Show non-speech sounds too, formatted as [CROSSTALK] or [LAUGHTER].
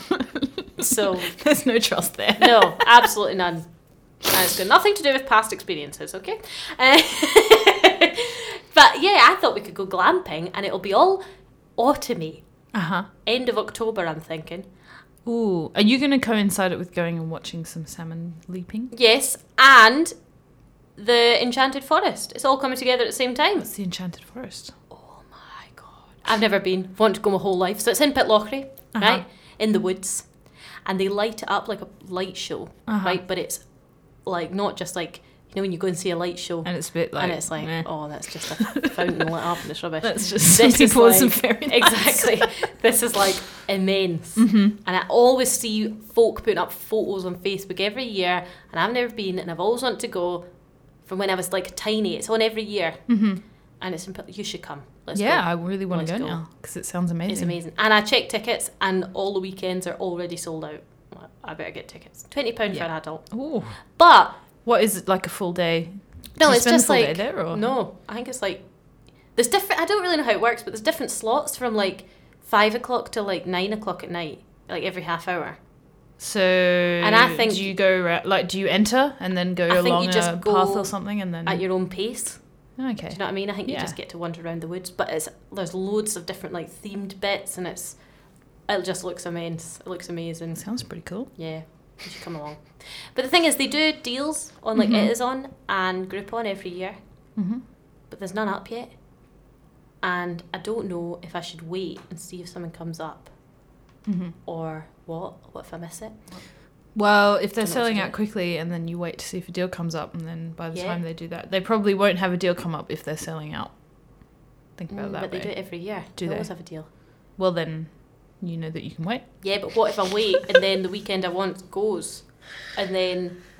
[LAUGHS] so [LAUGHS] There's no trust there. no, [LAUGHS] [LAUGHS] absolutely none. And it's got nothing to do with past experiences, okay? [LAUGHS] Uh, but yeah, I thought we could go glamping, and it'll be all autumny, Uh huh. end of October. I'm thinking. Ooh, are you going to coincide it with going and watching some salmon leaping? Yes, and the Enchanted Forest. It's all coming together at the same time. It's the Enchanted Forest. Oh my god! I've never been. Want to go my whole life. So it's in Pitlochry, Uh-huh. right? In the woods, and they light it up like a light show, Uh-huh. right? But it's like not just like you know when you go and see a light show And it's a bit [LAUGHS] like. and it's like meh. oh that's just a fountain lit up and it's rubbish. That's just This is people with some like- fairy [LAUGHS] lights. [LAUGHS] exactly. this is like immense, Mm-hmm, and I always see folk putting up photos on Facebook every year, and I've never been, and I've always wanted to go from when I was like tiny. It's on every year, Mhm. and it's imp- you should come. Let's Yeah, go. I really want Let's to go, go. now because it sounds amazing. It's amazing. And I checked tickets, and all the weekends are already sold out. Well, I better get tickets. Twenty pound Yeah. for an adult, Ooh. but What is it like a full day? no, Do you it's spend just the full day like there or? no. I think it's like there's different. I don't really know how it works, but there's different slots from like five o'clock to like nine o'clock at night, like every half hour. So and I think- do you go ra- like do you enter and then go I think you along just a go path or something and then At your own pace, do Mm. okay you know what I mean? I think you Yeah. just get to wander around the woods, but it's there's loads of different like themed bits, and it's it just looks immense. It looks amazing. sounds pretty cool. Yeah, you should come along. But the thing is, they do deals on like Mhm. Itizon and Groupon every year, Mm-hmm. but there's none up yet. And I don't know if I should wait and see if something comes up Mm-hmm. or what. What if I miss it? Well, if Don't know they're what to selling do. out quickly and then you wait to see if a deal comes up and then by the Yeah. time they do that, they probably won't have a deal come up if they're selling out. Think about Mm, that but way. they do it every year. Do they, they? always have a deal. Well then, you know that you can wait. Yeah, but what if I wait and then the weekend I want goes, and then